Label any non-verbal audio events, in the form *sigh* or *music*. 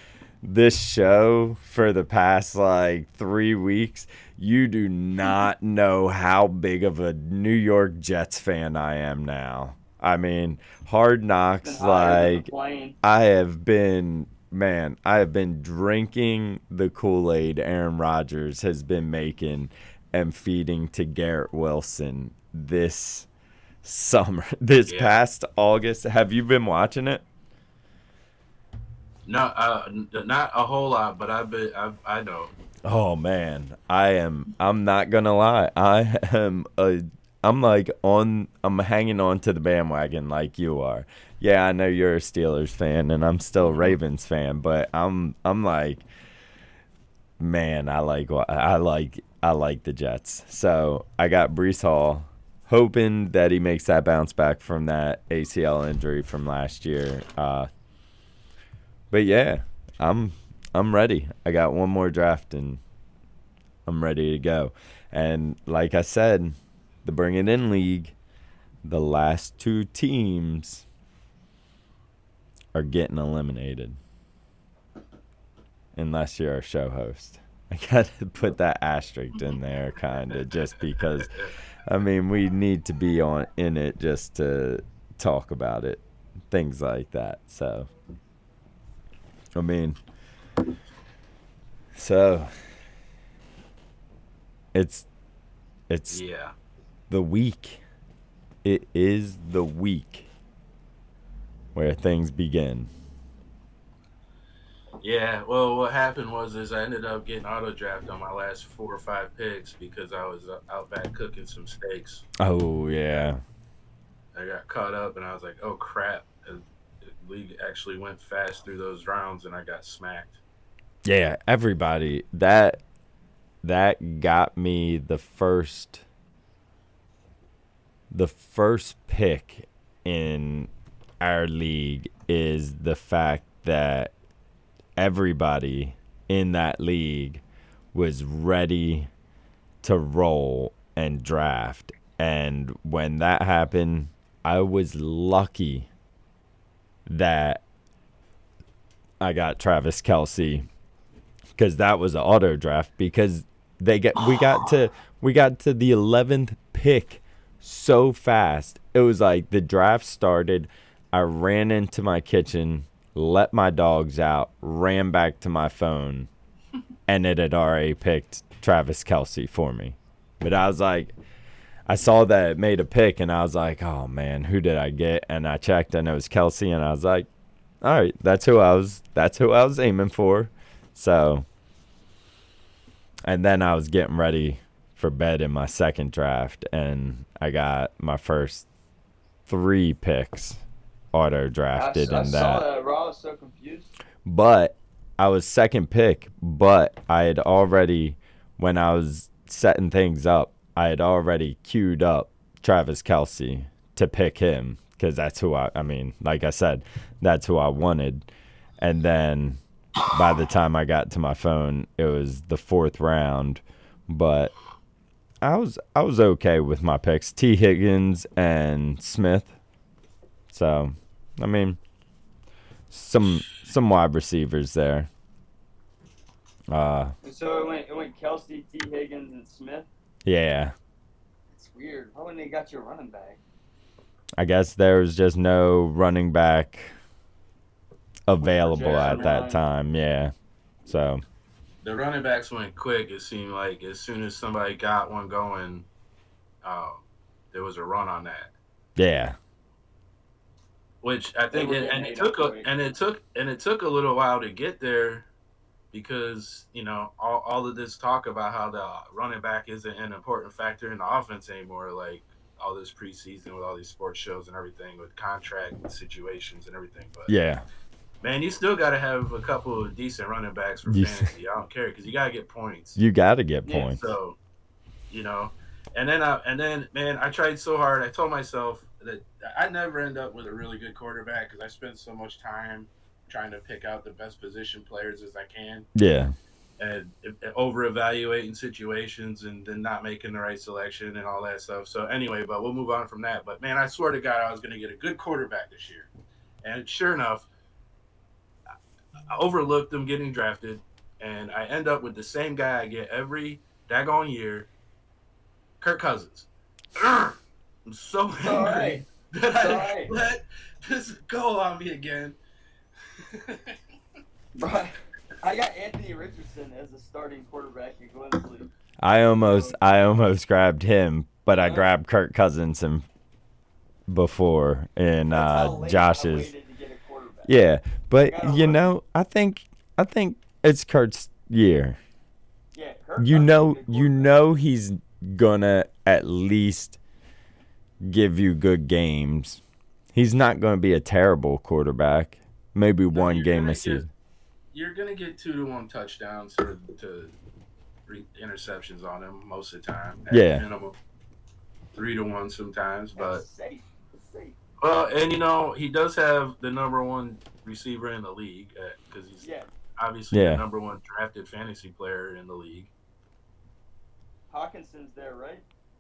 this show for the past like three weeks. You do *laughs* not know how big of a New York Jets fan I am now. I mean, Hard Knocks, like. I have been, man, I have been drinking the Kool Aid Aaron Rodgers has been making and feeding to Garrett Wilson this summer, *laughs* this Yeah. past August. Have you been watching it? No, uh, not a whole lot, but I bet I've, I know. Oh man, I am. I'm not gonna lie. I *laughs* am a. I'm like on. I'm hanging on to the bandwagon like you are. Yeah, I know you're a Steelers fan, and I'm still a Ravens fan, but I'm. I'm like, man, I like. I like. I like the Jets. So I got Breece Hall, hoping that he makes that bounce back from that ACL injury from last year. Uh, but yeah, I'm I'm ready. I got one more draft and I'm ready to go. And like I said, the Bring It In League, the last two teams are getting eliminated. Unless you're a show host. I got to *laughs* put that asterisk in there, kind of, just because. I mean, we need to be on in it just to talk about it, things like that. So, I mean, so it's it's Yeah. The week. It is the week where things begin. Yeah, well, what happened was is I ended up getting auto draft on my last four or five picks because I was uh, out back cooking some steaks. Oh yeah. I got caught up and I was like, oh crap. The league actually went fast through those rounds and I got smacked. Yeah, everybody that that got me the first the first pick in our league is the fact that everybody in that league was ready to roll and draft. And when that happened, I was lucky that I got Travis Kelce because that was an auto draft because they get we got to we got to the 11th pick so fast. It was like the draft started, I ran into my kitchen, let my dogs out, ran back to my phone, *laughs* and it had already picked Travis Kelce for me. But I was like, I saw that it made a pick, and I was like, oh man, who did I get? And I checked, and it was Kelce, and I was like, all right, that's who I was. That's who I was aiming for. So, and then I was getting ready for bed in my second draft, and I got my first three picks auto drafted I, I in saw that. that. Raw was so confused. But I was second pick, but I had already, when I was setting things up, I had already queued up Travis Kelce to pick him because that's who I, I mean, like I said, that's who I wanted. And then by the time I got to my phone, it was the fourth round. But I was I was okay with my picks, T Higgins and Smith. So, I mean, some some wide receivers there. Uh, so it went, it went Kelce, T. Higgins, and Smith. yeah. It's weird. Why wouldn't they got your running back? I guess there was just no running back available at that time. Yeah. So, The running backs went quick. It seemed like as soon as somebody got one going, um, there was a run on that. yeah. Which I think, it, and it took a, and it took and it took a little while to get there, because you know all, all of this talk about how the running back isn't an important factor in the offense anymore. Like all this preseason with all these sports shows and everything with contract situations and everything. But Yeah. Man, you still got to have a couple of decent running backs for You- fantasy. I don't care because you got to get points. You got to get Yeah, points. So, you know, and then I and then man, I tried so hard. I told myself that I'd never end up with a really good quarterback because I spend so much time trying to pick out the best position players as I can Yeah. and over evaluating situations and then not making the right selection and all that stuff. So anyway, but we'll move on from that. But man, I swear to God, I was going to get a good quarterback this year, and sure enough, I overlooked them getting drafted, and I end up with the same guy I get every daggone year, Kirk Cousins. Urgh! I'm so It's angry right. *laughs* that It's I all right. let this go on me again. *laughs* Bro, I got Anthony Richardson as a starting quarterback in Glenn's league. I almost I almost grabbed him, but I grabbed Kirk Cousins and before in uh, late I Josh's. waited to get a quarterback. Yeah, but you know, I think I think it's Kurt's year. Yeah, You know, is a good you know he's gonna at least give you good games. He's not gonna be a terrible quarterback. Maybe one game a season. You're gonna get two to one touchdowns or to three interceptions on him most of the time. Yeah. minimum. Three to one sometimes, but That's safe. That's safe. well, and you know he does have the number one receiver in the league because he's Yeah, obviously Yeah. the number one drafted fantasy player in the league. Hockenson's there, right?